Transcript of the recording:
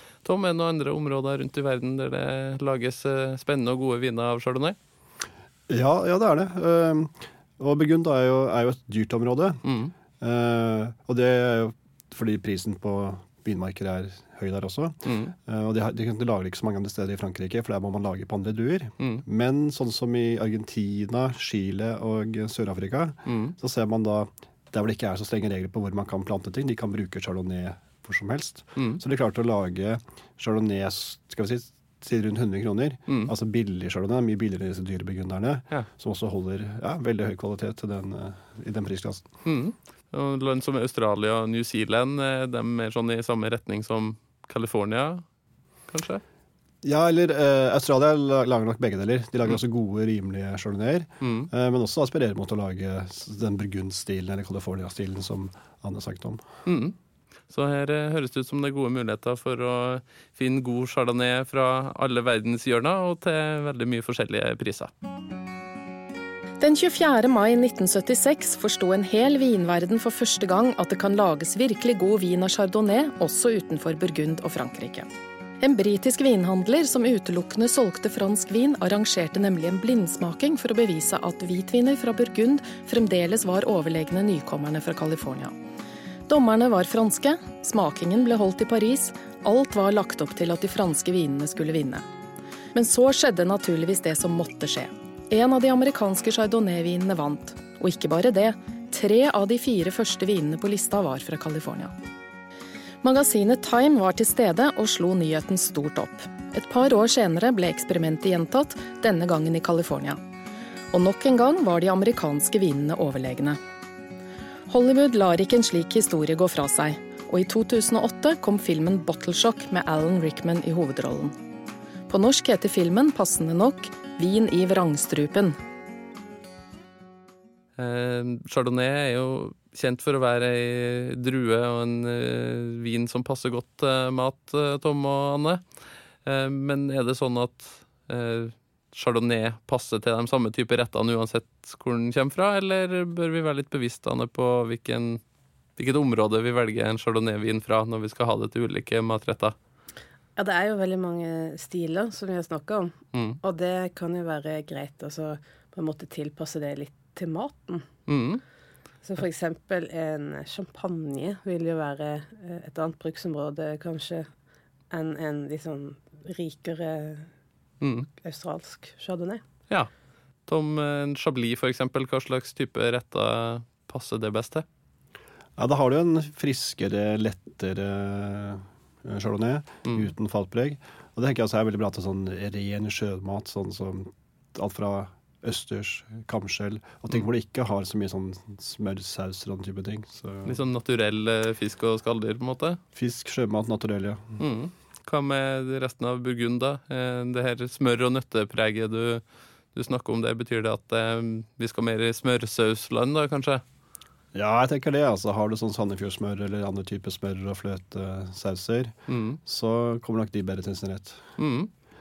Tom, er det noen andre områder rundt i verden der det lages eh, spennende og gode viner av chardonnay? Ja, ja, det er det. Eh, og Burgund er jo, er jo et dyrt område. Mm. Eh, og det er jo fordi prisen på vinmarker er høy der også. Mm. Eh, og de, har- de, kan- de lager ikke så mange andre steder i Frankrike, for der må man lage på andre duer. Mm. Men sånn som i Argentina, Chile og Sør-Afrika, Mm. så ser man da der hvor det ikke er så strenge regler på hvor man kan plante ting. De kan bruke chardonnay hvor som helst. Mm. Så de klarte å lage chardonnay skal vi si, til rundt 100 kroner. Mm. Altså billig chardonnay, mye billigere enn disse dyre burgunderne. Ja. Som også holder ja, veldig høy kvalitet til den, eh, i den prisklassen. Mm. Og land som Australia og New Zealand, eh, de er sånn i samme retning som California, kanskje? Ja, eller eh, Australia la- lager nok begge deler. De lager også gode, rimelige chardonnayer. Mm. eh, men også aspirerer mot å lage s- den burgundstilen eller California-stilen som Anne snakket om. Mm. Så her eh, høres det ut som det er gode muligheter for å finne god chardonnay fra alle verdens hjørner, og til veldig mye forskjellige priser. Den 24. mai 1976 forsto en hel vinverden for første gang at det kan lages virkelig god vin av chardonnay også utenfor Burgund og Frankrike. En britisk vinhandler som utelukkende solgte fransk vin, arrangerte nemlig en blindsmaking for å bevise at hvitviner fra Burgund fremdeles var overlegne nykommerne fra California. Dommerne var franske, smakingen ble holdt i Paris, alt var lagt opp til at de franske vinene skulle vinne. Men så skjedde naturligvis det som måtte skje. En av de amerikanske chardonnay-vinene vant. Og ikke bare det, tre av de fire første vinene på lista var fra California. Magasinet Time var til stede og slo nyheten stort opp. Et par år senere ble eksperimentet gjentatt, denne gangen i California. Og nok en gang var de amerikanske vinene overlegne. Hollywood lar ikke en slik historie gå fra seg, og i 2008 kom filmen 'Bottleshock' med Alan Rickman i hovedrollen. På norsk heter filmen passende nok 'Vin i vrangstrupen'. Eh, Chardonnay er jo kjent for å være ei drue og en eh, vin som passer godt til mat, eh, Tom og Anne. Eh, men er det sånn at eh, chardonnay passer til de samme type rettene uansett hvor den kommer fra, eller bør vi være litt bevisst Anne, på hvilken, hvilket område vi velger en chardonnay-vin fra når vi skal ha det til ulike matretter? Ja, det er jo veldig mange stiler som vi har snakka om, Mm. og det kan jo være greit altså, på en måte tilpasse det litt til maten. Mm. Så for eksempel en champagne vil jo være eh, et annet bruksområde kanskje enn en litt sånn rikere Mm. australsk chardonnay. Ja. Tom, eh, en chablis for eksempel, hva slags type retter passer det best til? Ja, da har du en friskere, lettere eh, chardonnay Mm. uten fatpreg. Og det tenker jeg også er veldig bra til sånn ren sjømat, sånn som alt fra østers, kamskjell og Mm. ting hvor du ikke har så mye sånn smørsauser og den type ting. Så Litt sånn naturell eh, fisk og skalldyr, på en måte. fisk, sjømat, naturell, ja. Mm. Hva med resten av Burgund, da? Eh, Det her smør- og nøttepreget du, du snakker om, det betyr det at eh, vi skal mer i smørsausland, da, kanskje? Ja, jeg tenker det. altså Har du sånn Sandefjordsmør eller andre typer smør og fløtesauser, Mm. så kommer nok de bedre til sin rett. Mm.